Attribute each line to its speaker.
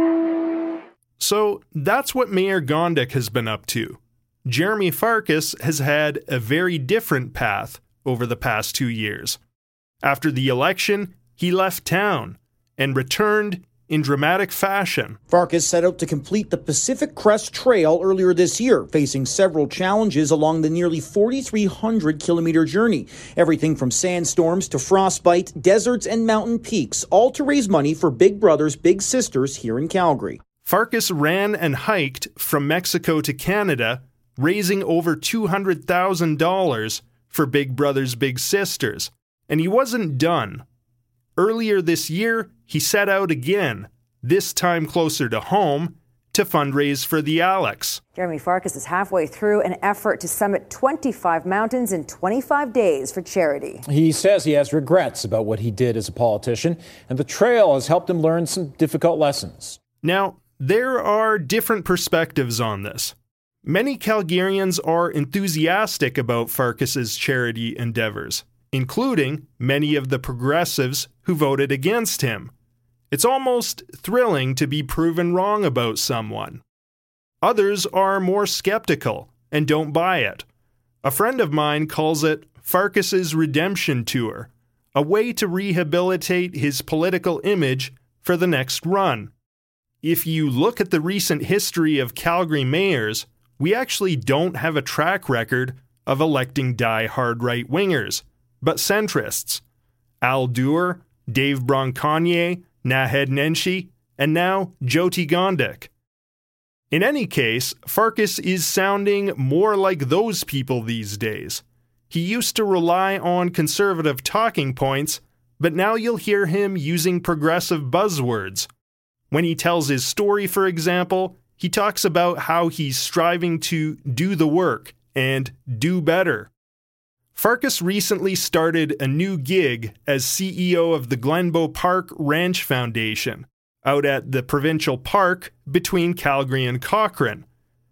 Speaker 1: So that's what Mayor Gondek has been up to. Jeromy Farkas has had a very different path over the past two years. After the election, he left town and returned in dramatic fashion.
Speaker 2: Farkas set out to complete the Pacific Crest Trail earlier this year, facing several challenges along the nearly 4,300 kilometer journey. Everything from sandstorms to frostbite, deserts, and mountain peaks, all to raise money for Big Brothers Big Sisters here in Calgary.
Speaker 1: Farkas ran and hiked from Mexico to Canada, raising over $200,000 for Big Brothers Big Sisters. And he wasn't done. Earlier this year, he set out again, this time closer to home, to fundraise for the Alex.
Speaker 3: Jeromy Farkas is halfway through an effort to summit 25 mountains in 25 days for charity.
Speaker 4: He says he has regrets about what he did as a politician, and the trail has helped him learn some difficult lessons.
Speaker 1: Now, there are different perspectives on this. Many Calgarians are enthusiastic about Farkas's charity endeavors, including many of the progressives who voted against him. It's almost thrilling to be proven wrong about someone. Others are more skeptical and don't buy it. A friend of mine calls it Farkas's redemption tour, a way to rehabilitate his political image for the next run. If you look at the recent history of Calgary mayors, we actually don't have a track record of electing die-hard right wingers, but centrists. Al Duerr, Dave Bronconnier, Naheed Nenshi, and now Jyoti Gondek. In any case, Farkas is sounding more like those people these days. He used to rely on conservative talking points, but now you'll hear him using progressive buzzwords. When he tells his story, for example, he talks about how he's striving to do the work and do better. Farkas recently started a new gig as CEO of the Glenbow Park Ranch Foundation out at the provincial park between Calgary and Cochrane.